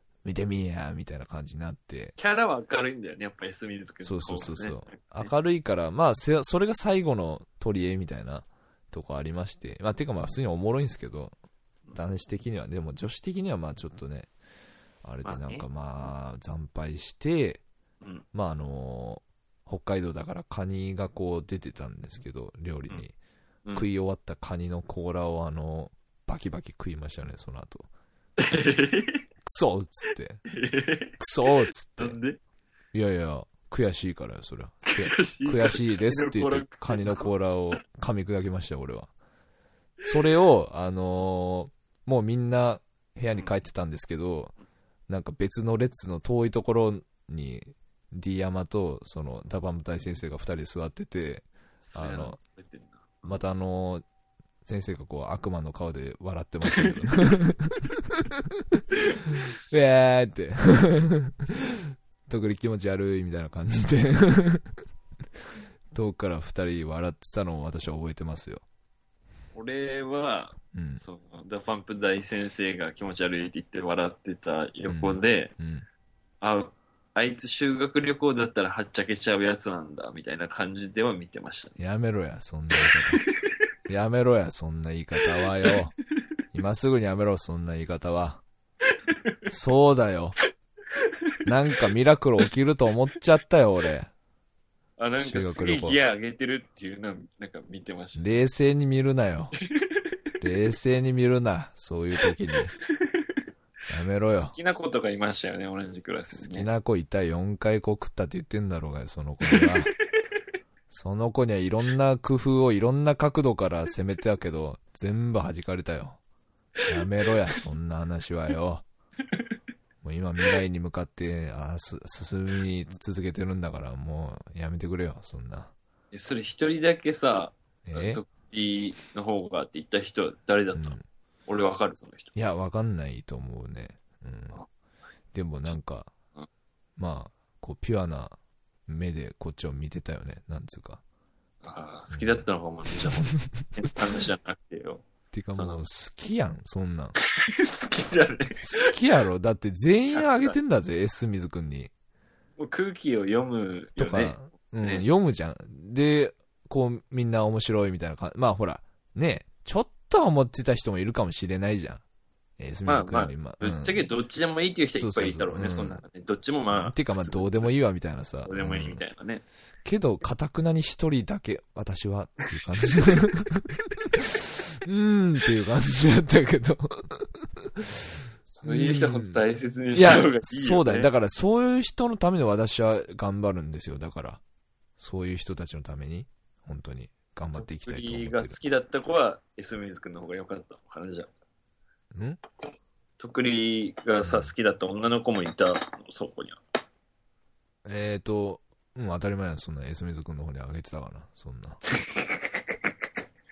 見てみーやーみたいな感じになって、 キャラは明るいんだよね、やっぱエスミズ君そうそうそうそう赤明るいから、まあ、せそれが最後の取り柄みたいなとこありまして、まあ、てかまあ、普通におもろいんですけど、男子的には、でも女子的にはまあ、ちょっとね、あれでなんかまあ、惨敗して、うん まあ、あの北海道だからカニがこう出てたんですけど、料理に。うん食い終わったカニの甲羅をあの、バキバキ食いましたね、その後。クソっつ って。クソっつなっんでて。いやいや、悔しいからよ、それは。悔しい悔しいですって言って、カニの甲羅を噛み砕きましたよ、俺は。それを、あのーもうみんな部屋に帰ってたんですけど、なんか別の列の遠いところに、D 山と、その、ダバム大先生が二人で座ってて、そうやなあの覚えてるなまたあのー先生がこう悪魔の顔で笑ってましたけど。うえーって。特に気持ち悪いみたいな感じで。遠くから二人笑ってたのを私は覚えてますよ。俺は、うん。その、ダパンプ大先生が気持ち悪いって言って笑ってた横で、うん。あ、あいつ修学旅行だったらはっちゃけちゃうやつなんだ、みたいな感じでは見てましたね。やめろや、そんな言い方。やめろや、そんな言い方はよ。今すぐにやめろ、そんな言い方は。そうだよ。なんかミラクル起きると思っちゃったよ、俺。あ、なんか修す学げえ旅行ギア上げてるっていうのは、なんか見てましたね。冷静に見るなよ。冷静に見るな、そういう時に。やめろ好よ。きな子とかいましたよね、同じクラス好きに、ね。な子いた4回告ったって言ってんだろうがよ、その子には。その子にはいろんな工夫をいろんな角度から攻めてたけど、全部弾かれたよ。やめろや、そんな話はよ。もう今未来に向かって、あす進み続けてるんだから、もうやめてくれよ、そんな。えそれ一人だけさ、え特技の方がって言った人、誰だったの、うん俺わかる、その人。いや、わかんないと思うね。うんあ。でもなんかうん、まあ、こう、ピュアな目でこっちを見てたよね、なんつう か。ああ、好きだったのかもね、じゃあ、話じゃなくてよ。てかそうもなう、の好きやん、そんなん。好 好きだね。きやろだって全員あげてんだ ぜ、S 水くんに。もう空気を読むとよか、ね。うん、ね読むじゃん。で、こう、みんな面白いみたいな感じ。まあ、ほら、ね、ちょっとは思ってた人もいるかもしれないじゃん。S 水くんより、まあ、ぶっちゃけどっちでもいいっていう人いっぱいいたろうね、そうそそそううんなのね。どっちもまあ。てか、まあ、どうでもいい。いいわ、みたいなさ。どうでもいいみたいなね。けど、かたくなに一人だけ、私はっていう感じ。うーんっていう感じだったけど。そういう人ほんと大切にいしやた方がいいよ、ね。そうだよ。だから、そういう人のために私は頑張るんですよ。だから、そういう人たちのために、本当に頑張っていきたいと思得っ意てが好きだった子は、エスミズ君の方が良かったのかな、じゃあ。る。んとくりがさ、好きだった女の子もいたの、そこには。えっ、ー、と、うん、当たり前やんそんな、エスミズ君の方にあげてたかな、そんな。うん